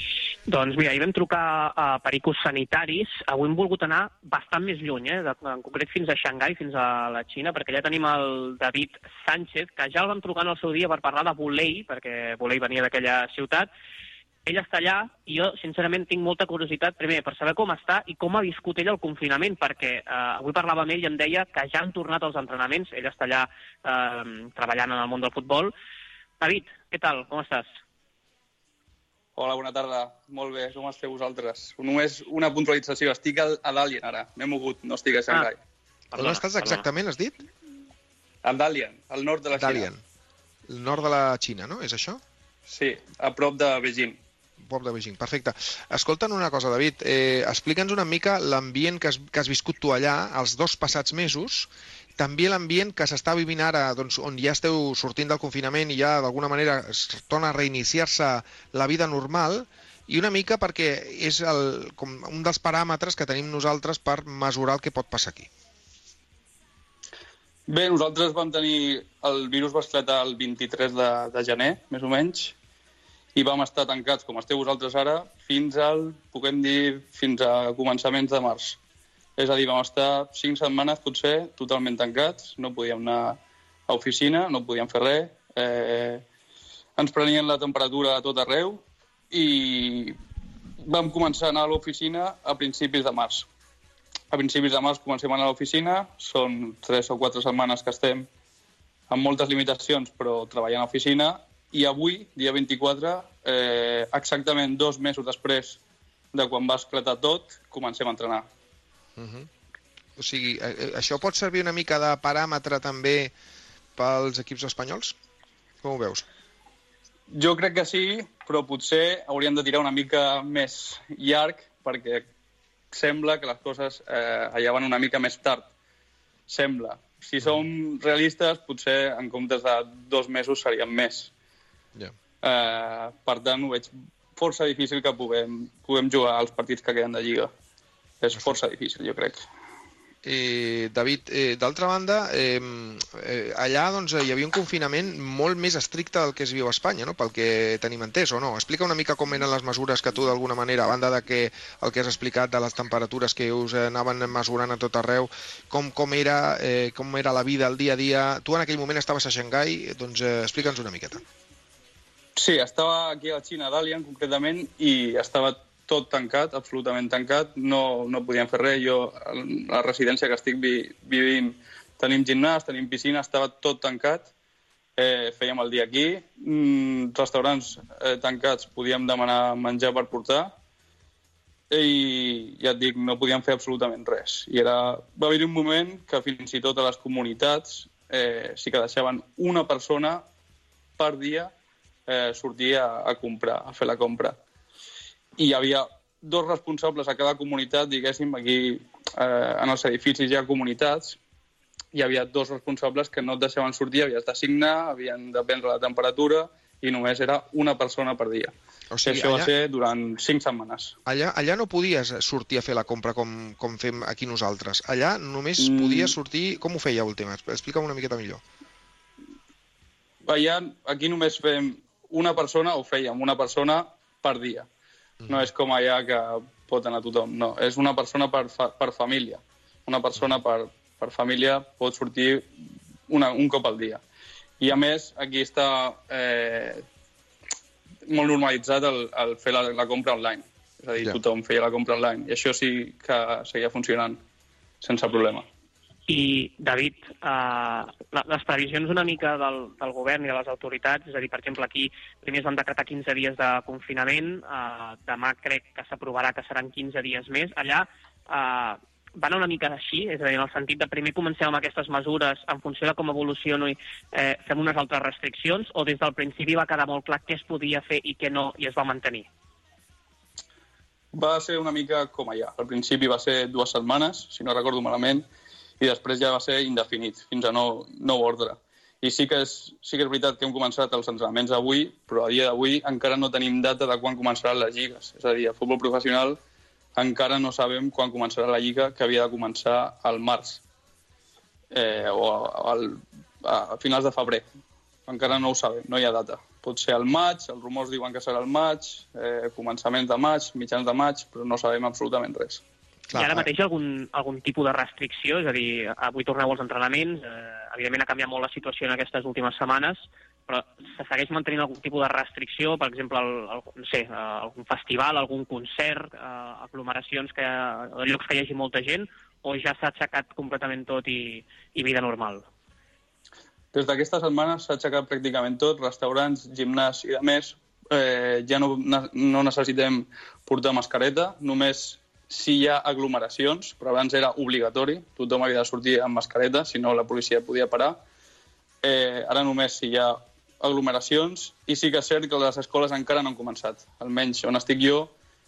Doncs mira, ahir vam trucar a pericos sanitaris. Avui hem volgut anar bastant més lluny, eh? en concret fins a Xangai, fins a la Xina, perquè allà tenim el David Sánchez, que ja el vam trucar en el seu dia per parlar de Volei, perquè Volei venia d'aquella ciutat. Ell està allà i jo, sincerament, tinc molta curiositat, primer, per saber com està i com ha viscut ell el confinament, perquè eh, avui parlava amb ell i em deia que ja han tornat els entrenaments, ell està allà eh, treballant en el món del futbol, David, què tal? Com estàs? Hola, bona tarda. Molt bé, com esteu vosaltres? Només una puntualització. Estic a, a Dalian ara. M'he mogut, no estic a Shanghai. Ah, On estàs exactament, has dit? A Dalian, al nord de la Dalian. Xina. El nord de la Xina, no? És això? Sí, a prop de Beijing. Pop de Beijing, perfecte. Escolta'm una cosa, David, eh, explica'ns una mica l'ambient que, que has viscut tu allà els dos passats mesos, també l'ambient que s'està vivint ara, doncs, on ja esteu sortint del confinament i ja d'alguna manera es torna a reiniciar-se la vida normal, i una mica perquè és el, com un dels paràmetres que tenim nosaltres per mesurar el que pot passar aquí. Bé, nosaltres vam tenir... El virus va esclatar el 23 de, de gener, més o menys, i vam estar tancats, com esteu vosaltres ara, fins al, puguem dir, fins a començaments de març. És a dir, vam estar cinc setmanes, potser, totalment tancats, no podíem anar a oficina, no podíem fer res, eh, ens prenien la temperatura a tot arreu i vam començar a anar a l'oficina a principis de març. A principis de març comencem a anar a l'oficina, són tres o quatre setmanes que estem amb moltes limitacions, però treballant a l'oficina, i avui, dia 24, eh, exactament dos mesos després de quan va esclatar tot, comencem a entrenar. Uh -huh. O sigui, eh, eh, això pot servir una mica de paràmetre també pels equips espanyols? Com ho veus? Jo crec que sí, però potser hauríem de tirar una mica més llarg perquè sembla que les coses eh, allà van una mica més tard. Sembla. Si som realistes, potser en comptes de dos mesos serien més. Ja. Eh, per tant, ho veig força difícil que puguem, puguem jugar als partits que queden de Lliga. És força difícil, jo crec. Eh, David, eh, d'altra banda, eh, eh, allà doncs, hi havia un confinament molt més estricte del que es viu a Espanya, no? pel que tenim entès, o no? Explica una mica com eren les mesures que tu, d'alguna manera, a banda de que el que has explicat de les temperatures que us anaven mesurant a tot arreu, com, com, era, eh, com era la vida, el dia a dia... Tu en aquell moment estaves a Xangai, doncs eh, explica'ns una miqueta. Sí, estava aquí a la Xina, a Dalian, concretament, i estava tot tancat, absolutament tancat, no, no podíem fer res. Jo, a la residència que estic vi, vivint, tenim gimnàs, tenim piscina, estava tot tancat. Eh, fèiem el dia aquí, mm, restaurants eh, tancats, podíem demanar menjar per portar, i ja et dic, no podíem fer absolutament res. I era... va haver un moment que fins i tot a les comunitats eh, sí que deixaven una persona per dia eh, sortir a, a comprar, a fer la compra. I hi havia dos responsables a cada comunitat, diguéssim, aquí eh, en els edificis hi ha comunitats, hi havia dos responsables que no et deixaven sortir, havies de signar, havien de prendre la temperatura i només era una persona per dia. O sigui, Això allà- va ser durant cinc setmanes. Allà, allà no podies sortir a fer la compra com, com fem aquí nosaltres. Allà només Mm. podies sortir... Com ho fèieu el tema? Explica'm una miqueta millor. Allà, aquí només fem una persona, o fèiem una persona per dia. No és com allà que pot anar tothom, no. És una persona per, fa, per família. Una persona per, per família pot sortir una, un cop al dia. I a més, aquí està eh, molt normalitzat el, el fer la, la compra online. És a dir, Ja. tothom feia la compra online. I això sí que seguia funcionant sense problema. I, David, eh, les previsions una mica del, del govern i de les autoritats, és a dir, per exemple, aquí primer es van decretar 15 dies de confinament, eh, demà crec que s'aprovarà que seran 15 dies més. Allà eh, va anar una mica així, és a dir, en el sentit de primer comencem amb aquestes mesures, en funció de com evolucioni, eh, fem unes altres restriccions, o des del principi va quedar molt clar què es podia fer i què no, i es va mantenir? Va ser una mica com allà. Al principi va ser dues setmanes, si no recordo malament, i després ja va ser indefinit, fins a nou, nou ordre. I sí que, és, sí que és veritat que hem començat els entrenaments avui, però a dia d'avui encara no tenim data de quan començaran les lligues. És a dir, a futbol professional encara no sabem quan començarà la lliga, que havia de començar al març eh, o al, a finals de febrer. Encara no ho sabem, no hi ha data. Pot ser al maig, els rumors diuen que serà al maig, eh, començaments de maig, mitjans de maig, però no sabem absolutament res. Clar, I ara mateix algun, algun tipus de restricció? És a dir, avui torneu als entrenaments, eh, evidentment ha canviat molt la situació en aquestes últimes setmanes, però se segueix mantenint algun tipus de restricció, per exemple, el, el, no sé, eh, algun festival, algun concert, eh, aglomeracions, que, llocs que hi hagi molta gent, o ja s'ha aixecat completament tot i, i vida normal? Des d'aquesta setmana s'ha aixecat pràcticament tot, restaurants, gimnàs i de més. Eh, ja no, no necessitem portar mascareta, només si hi ha aglomeracions, però abans era obligatori, tothom havia de sortir amb mascareta, si no la policia podia parar. Eh, ara només si hi ha aglomeracions, i sí que és cert que les escoles encara no han començat. Almenys on estic jo,